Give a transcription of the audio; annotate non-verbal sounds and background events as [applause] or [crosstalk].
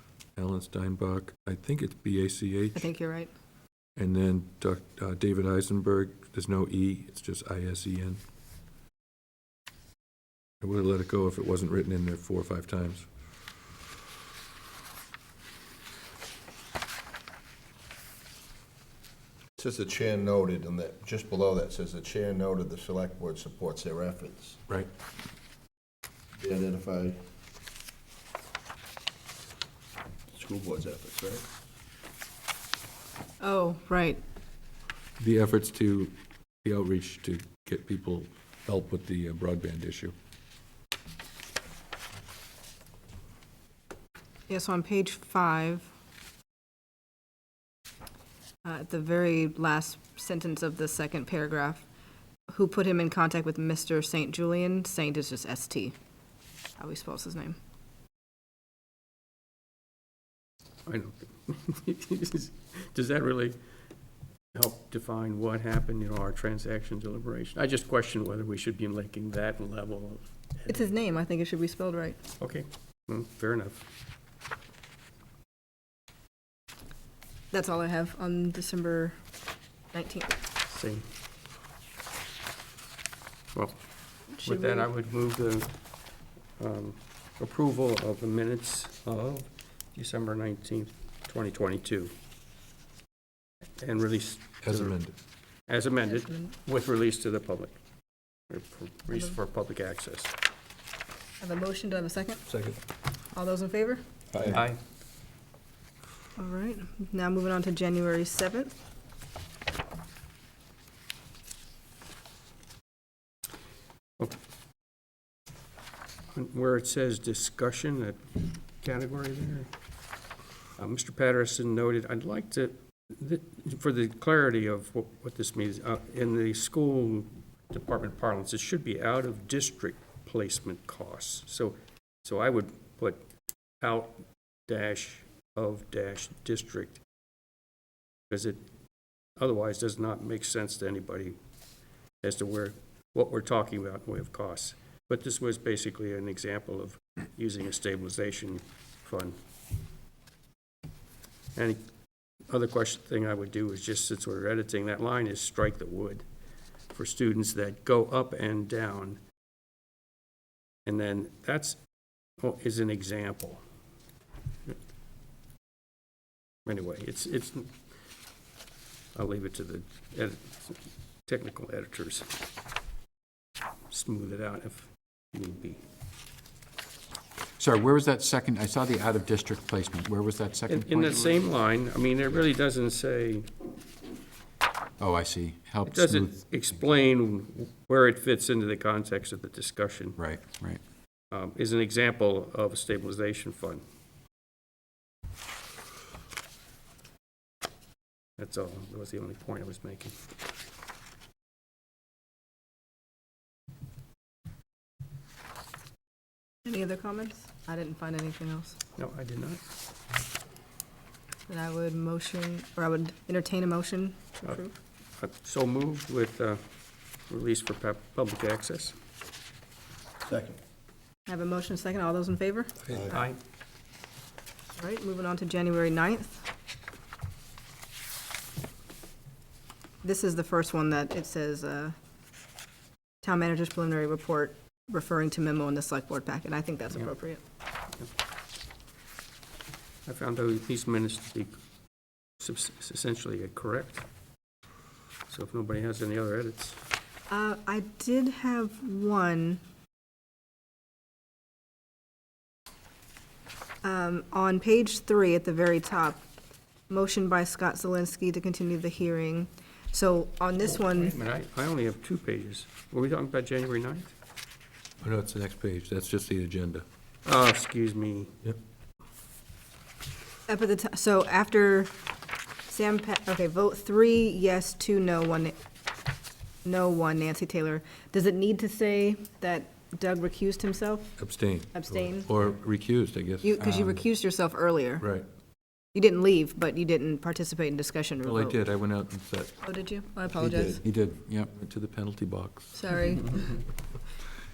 Alan Steinbach, I think it's I B-A-C-H. think you're right. And then Doc- uh, David Eisenberg, there's no E, it's just I-S-E-N. I would have let it go if it wasn't written in there four or five times. Says the chair noted, and that, just below that says the chair noted the select board supports their efforts. Right. They Identify school board's efforts, right? Oh, right. The efforts to, the outreach to get people help with the uh, broadband issue. Yeah, so on page five, uh, at the very last sentence of the second paragraph, who put him in contact with Mr. St. Julian? Saint is just S-T, how he spells his name. I don't, think- [laughs] does that really help define what happened, you know, our transaction deliberation? I just question whether we should be making that level It's his name, I think it should be spelled right. of, okay, mm, fair enough. That's all I have on December 19th. Same. Well, Should with that, we- I would move the um, approval of the minutes of December 19th, 2022. And release. to As the- amended. As amended, with release to the public. Or for- Release for public access. Have a motion, do I have a second? Second. All those in favor? Aye. All right, now moving on to January 7th. Where it says discussion, that category there. Uh, Mr. Patterson noted, I'd like to, th- for the clarity of wh- what this means, uh, in the school department parlance, it should be out-of-district placement costs. So, so I would put out dash of dash district, because it otherwise does not make sense to anybody as to where, what we're talking about in way of costs. But this was basically an example of using a stabilization fund. Any other question, thing I would do is just, since we're editing that line, is strike the wood for students that go up and down. And then that's, oh, is an example. Anyway, it's, it's, I'll leave it to the edit, technical editors. Smooth it out if need be. Sorry, where was that second, I saw the out-of-district placement, where was that In, second in that point? same line, I mean, it really doesn't say, Oh, I see, it help smooth, doesn't explain where it fits into the context of the discussion, right, right. um, is an example of a stabilization fund. That's all, that was the only point I was making. Any other comments? I didn't find anything else. No, I did not. Then I would motion, or I would entertain a motion to Uh, approve. Uh, So moved with, uh, release for pub- public access. Second. I have a motion second. All those in favor? Aye. All right, moving on to January 9th. This is the first one that it says, uh, Town Manager's Preliminary Report referring to memo in the Select Board packet. I think that's Yeah. appropriate. I found those- these minutes to be subs- essentially uh, correct. So if nobody has any other edits. Uh, I did have one. Um, on page three at the very top, motion by Scott Zelinski to continue the hearing. So on this one, Wait a minute, I I only have two pages. Were we talking about January 9th? Oh, no, it's the next page, that's just the agenda. Oh, excuse me. Yep. up at the top, so after Sam, Pa- okay, vote three, yes, two, no, one, no, one, Nancy Taylor. Does it need to say that Doug recused himself? Abstain. Abstain. Or recused, I guess. You, because you recused yourself earlier. Right. You didn't leave, but you didn't participate in discussion or vote. Well, I did, I went out and sat, Oh, did you? I apologize. He did, yep. went to the penalty box. Sorry.